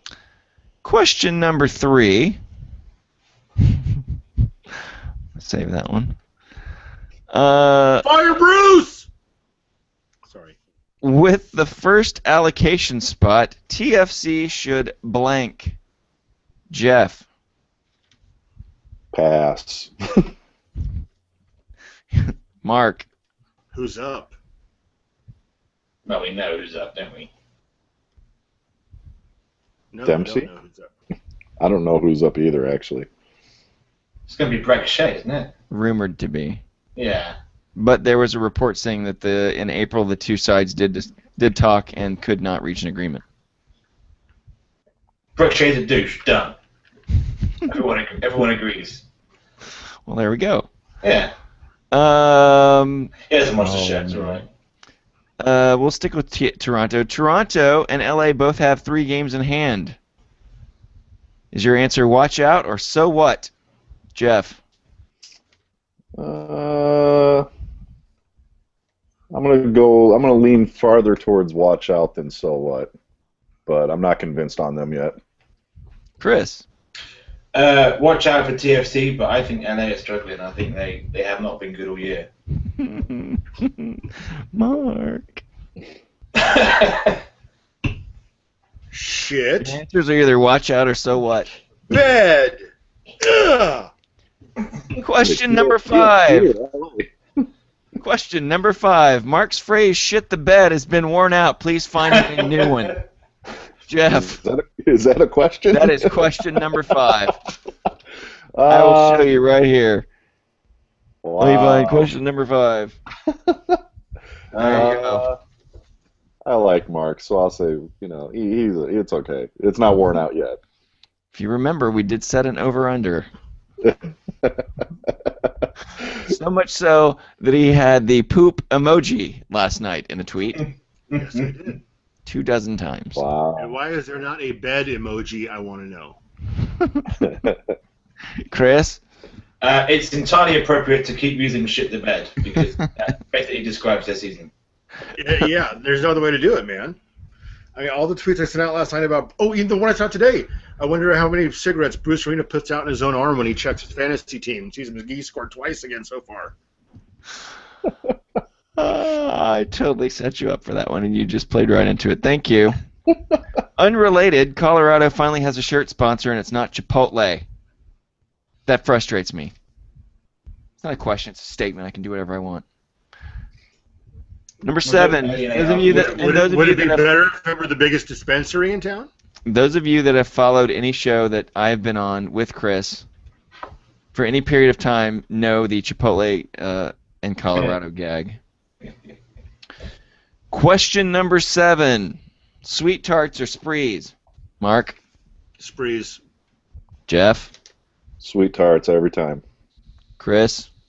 Question number three. Save that one. Uh, Fire Bruce! Sorry. with the first allocation spot, TFC should blank. Jeff, Pass. Mark, Who's up? Well, we know who's up, don't we? No, I Dempsey? don't know who's up. I don't know who's up either, actually. It's going to be Breck Shea, isn't it? rumored to be. Yeah. But there was a report saying that the in April the two sides did did talk and could not reach an agreement. Brooke Shea's a douche. Done. everyone, everyone agrees. Well, there we go. Yeah. Um, He doesn't watch the Oh, show. It's man. all right. Uh, we'll stick with t- Toronto. Toronto and LA both have three games in hand. Is your answer watch out or so what, Jeff? Uh, I'm gonna go. I'm gonna lean farther towards watch out than so what, but I'm not convinced on them yet. Chris? Uh, watch out for TFC, but I think LA are struggling. I think they, they have not been good all year. Mark. Shit. The answers are either watch out or so what. Bed. Ugh. Question number five. Question number five. Mark's phrase "shit the bed" has been worn out. Please find me a new one. Is Jeff, that, a, is that a question? that is question number five. Uh, I will show you right here. wow. Levi, question number five. There you go. Uh, I like Mark, so I'll say you know he, he's it's okay. It's not worn out yet. If you remember, we did set an over under. so much so that he had the poop emoji last night in a tweet Yes, I did. two dozen times. And Wow. why is there not a bed emoji? I want to know. Chris, Uh, it's entirely appropriate to keep using shit the bed because that basically describes their season. yeah, yeah, there's no other way to do it, man. I mean, all the tweets I sent out last night about oh, even the one I saw today. I wonder how many cigarettes Bruce Arena puts out in his own arm when he checks his fantasy team. Jeez, McGee scored twice again so far. Ah, I totally set you up for that one, and you just played right into it. Thank you. Unrelated, Colorado finally has a shirt sponsor, and it's not Chipotle. That frustrates me. It's not a question; it's a statement. I can do whatever I want. Number seven. Those of you that Would, and would those it, of would you it be that have better if it were the biggest dispensary in town? those of you that have followed any show that I've been on with Chris for any period of time know the Chipotle uh, and Colorado gag. Question number seven: Sweet tarts or sprees? Mark, Sprees. Jeff, Sweet tarts every time. Chris.